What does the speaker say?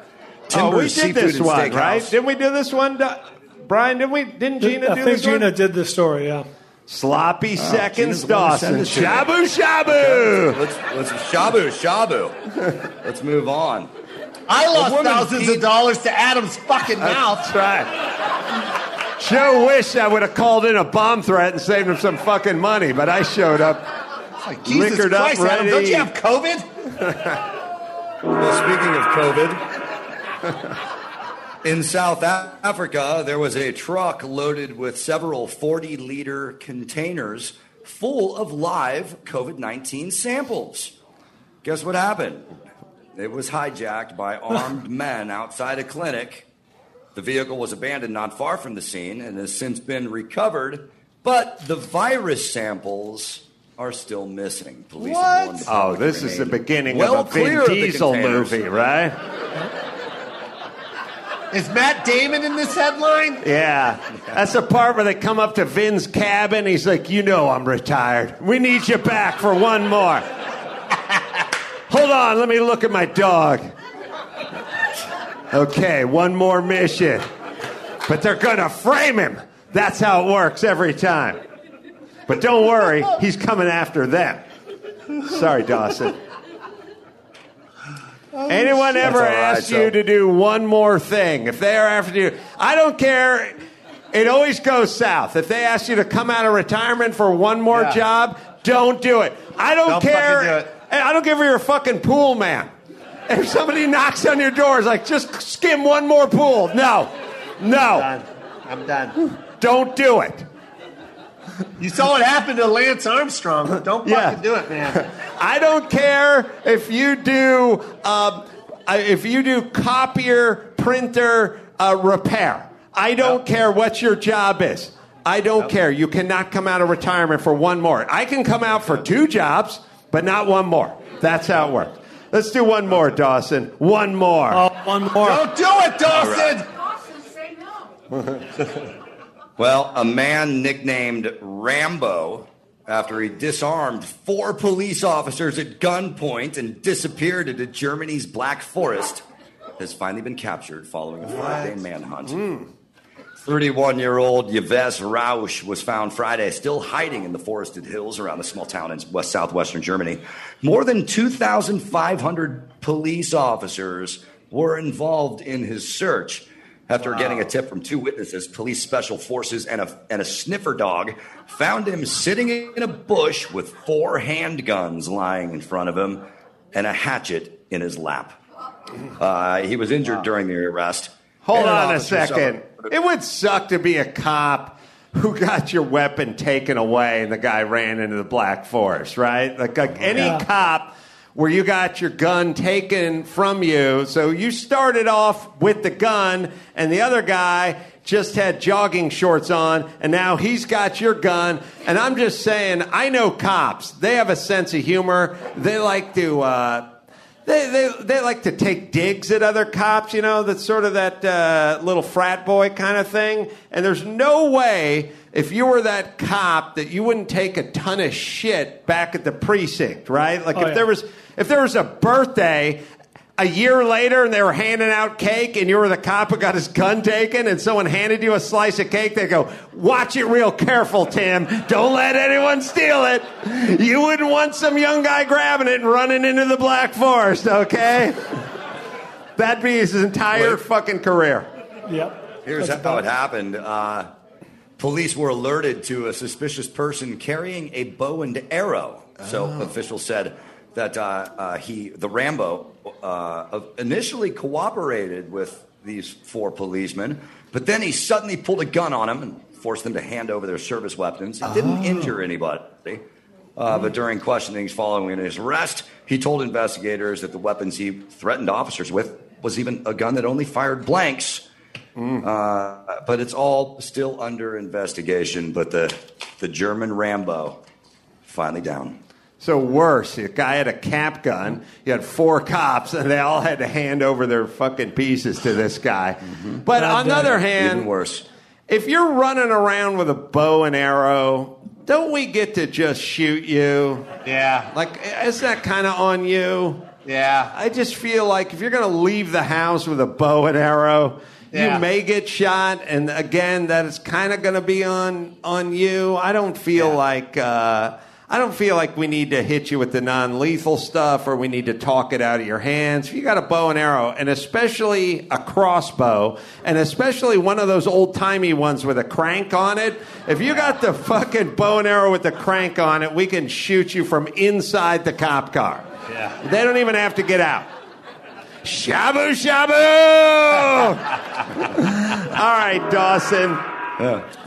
oh, we did this one, right? Didn't we do this one, Do- Brian? Didn't we? Didn't Gina I do this Gina one? I think Gina did this story, yeah. Sloppy seconds, Gina's the one who sent Dawson. it to me. Shabu shabu. Let's, let's shabu, shabu. let's move on. I lost thousands beat- of dollars to Adam's fucking mouth. That's right. Joe wished I would have called in a bomb threat and saved him some fucking money, but I showed up. Like, Jesus Liquored up, Christ, Adam, ready. don't you have COVID? Well, speaking of COVID, in South Africa, there was a truck loaded with several 40 liter containers full of live COVID 19 samples. Guess what happened? It was hijacked by armed men outside a clinic. The vehicle was abandoned not far from the scene and has since been recovered, but the virus samples are still missing. Police have warned the Oh, this to is the beginning well of a Vin clear of the Diesel movie, right? Is Matt Damon in this headline? Yeah. That's the part where they come up to Vin's cabin. He's like, You know, I'm retired. We need you back for one more. Hold on, let me look at my dog. Okay, one more mission. But they're going to frame him. That's how it works every time. But don't worry, he's coming after them. Sorry, Dawson. Oh, Anyone ever right, asked so- you to do one more thing? If they are after you, I don't care. It always goes south. If they ask you to come out of retirement for one more Yeah. job, don't do it. I don't, Don't care. do it. Hey, I don't give you're a fucking pool man. If somebody knocks on your door, it's like, just skim one more pool. No, no, Done. I'm done. don't do it. You saw what happened to Lance Armstrong. Don't fucking Yeah. do it, man. I don't care if you do um, if you do copier printer uh, repair. I don't care what your job is. I don't care. You cannot come out of retirement for one more. I can come out for two jobs, but not one more. That's how it works. Let's do one more, Dawson. One more. Oh, one more. Don't do it, Dawson. Dawson, say no. Well, a man nicknamed Rambo, after he disarmed four police officers at gunpoint and disappeared into Germany's Black Forest, has finally been captured following a five day manhunt. Hmm. 31 year old Yves Rausch was found Friday still hiding in the forested hills around a small town in west southwestern Germany. More than 2,500 police officers were involved in his search. After getting a tip from two witnesses, police special forces and a, and a sniffer dog found him sitting in a bush with four handguns lying in front of him and a hatchet in his lap. Uh, he was injured during the arrest. Hold And on a second. It would suck to be a cop who got your weapon taken away and the guy ran into the Black Forest, right? Like, like any Yeah. cop where you got your gun taken from you. So you started off with the gun and the other guy just had jogging shorts on and now he's got your gun. And I'm just saying, I know cops. They have a sense of humor. They like to, uh, they, they, they like to take digs at other cops, you know, that's sort of that uh, little frat boy kind of thing. And there's no way, if you were that cop, that you wouldn't take a ton of shit back at the precinct, right? Like Oh, if yeah. there was if there was a birthday a year later and they were handing out cake and you were the cop who got his gun taken and someone handed you a slice of cake, they go, watch it real careful, Tim. Don't let anyone steal it. You wouldn't want some young guy grabbing it and running into the Black Forest, okay? That'd be his entire Wait. fucking career. Yep. Here's That's how about it happened. Uh, police were alerted to a suspicious person carrying a bow and arrow. So officials said that uh, uh, he, the Rambo, uh, initially cooperated with these four policemen, But then he suddenly pulled a gun on them and forced them to hand over their service weapons. It didn't injure anybody. Uh, but during questionings following his arrest, he told investigators that the weapons he threatened officers with was even a gun that only fired blanks. Uh, but it's all still under investigation. But the, the German Rambo finally down. So worse, a guy had a cap gun. You had four cops, and they all had to hand over their fucking pieces to this guy. But on the other hand, Even worse. if you're running around with a bow and arrow, don't we get to just shoot you? Yeah. Like, is that kind of on you? Yeah. I just feel like if you're going to leave the house with a bow and arrow, Yeah. you may get shot, and again, that is kind of going to be on on you. I don't feel Yeah. like uh, I don't feel like we need to hit you with the non-lethal stuff, or we need to talk it out of your hands. If you got a bow and arrow, and especially a crossbow, and especially one of those old timey ones with a crank on it, if you got the fucking bow and arrow with the crank on it, we can shoot you from inside the cop car. Yeah. They don't even have to get out. Shabu shabu! All right, Dawson. Yeah.